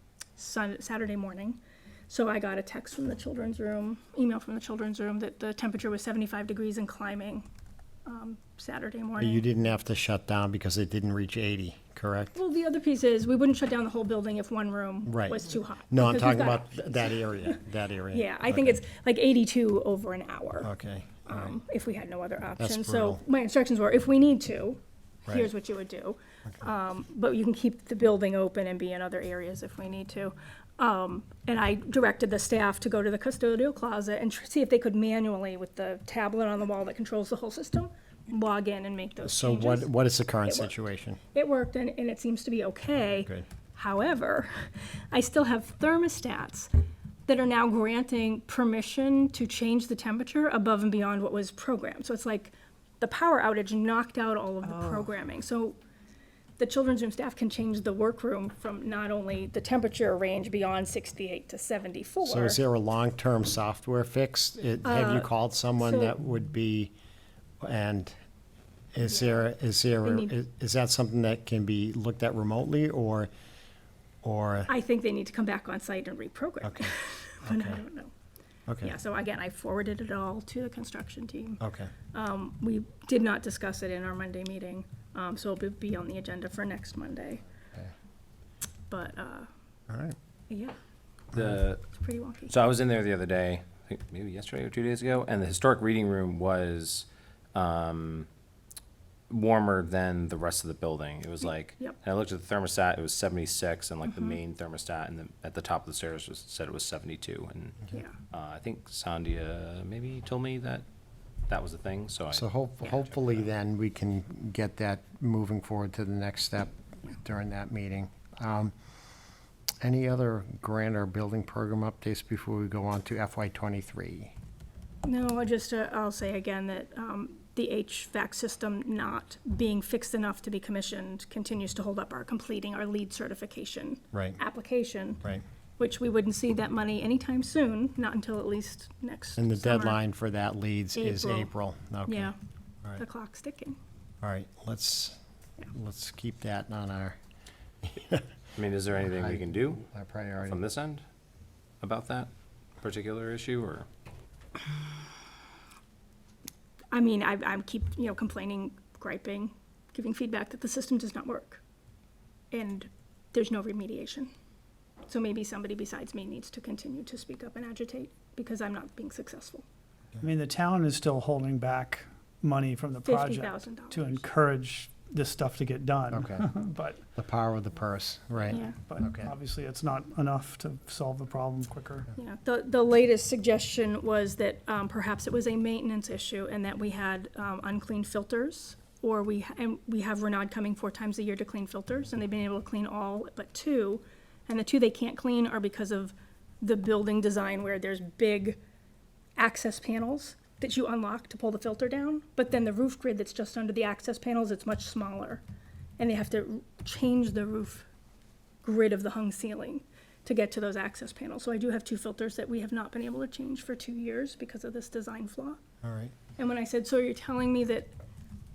Sun, Saturday morning. So I got a text from the children's room, email from the children's room that the temperature was seventy-five degrees and climbing, um, Saturday morning. You didn't have to shut down because it didn't reach 80, correct? Well, the other piece is, we wouldn't shut down the whole building if one room Right. was too hot. No, I'm because we've talking got- about th- that area, that area. Yeah, I think Okay. it's like eighty-two over an hour, Okay, um, if we had no other option. So brutal. my instructions were, if we need to, here's Right. what you would do. Um, but you can keep the building open and be in other areas if we need to. Um, and I directed the staff to go to the custodial closet and tr- see if they could manually, with the tablet on the wall that controls the whole system, log in and make those so what, changes. what is the current It worked. situation? It worked and, and it seems to be okay. Good. However, I still have thermostats that are now granting permission to change the temperature above and beyond what was programmed. So it's like the power outage knocked out all of the programming. So the children's room staff can change the workroom from not only the temperature range beyond 68 to 74. So is there a long-term software fix? It- Have you called someone Uh, so- that would be, and is there, is there, need- is- is that something that can be looked at remotely or, or, I think they need to come back on site and reprogram. Okay. but I Okay. don't know. okay, Yeah, so again, I forwarded it all to the construction team. okay. Um, we did not discuss it in our Monday meeting, um, so it'll be on the agenda for next Monday. Okay. But, uh, All right, yeah, The, it's pretty wonky. so I was in there the other day, I think maybe yesterday or two days ago, and the historic reading room was um, warmer than the rest of the building. It was like, Yep. Mm-hmm. and I looked at the thermostat, it was 76, and like the main thermostat and the, at the top of the stairs was, said it was 72. And Yeah, uh, I think Sandia maybe told me that that was the thing. So, so I, hope- hopefully then we can get that moving forward to the next step during that meeting. Um, Any other grant or building program updates before we go on to FY twenty-three? no, I just, uh, I'll say again that, um, the HVAC system not being fixed enough to be commissioned continues to hold up our completing our lead certification. Right. Application. Right. Which we wouldn't see that money anytime soon, not until at least next And the summer. deadline for that leads is April. April. Okay. Yeah, All right. the clock's ticking. All right, let's, let's keep that on our, I mean, is there anything we can do our from priority. this end about that particular issue or? I mean, I, I'm keep, you know, complaining, griping, giving feedback that the system does not work. And there's no remediation. So maybe somebody besides me needs to continue to speak up and agitate because I'm not being successful. I mean, the town is still holding back money from the Fifty project thousand to dollars. encourage this stuff to get done. Okay. But, The power of the purse, right? Yeah, but Okay. obviously, it's not enough to solve the problem quicker. yeah. The, the latest suggestion was that, um, perhaps it was a maintenance issue and that we had, um, unclean filters. Or we, and we have Renaud coming four times a year to clean filters and they've been able to clean all but two. And the two they can't clean are because of the building design where there's big access panels that you unlock to pull the filter down, but then the roof grid that's just under the access panels, it's much smaller. And they have to change the roof grid of the hung ceiling to get to those access panels. So I do have two filters that we have not been able to change for two years because of this design flaw. All right. And when I said, so you're telling me that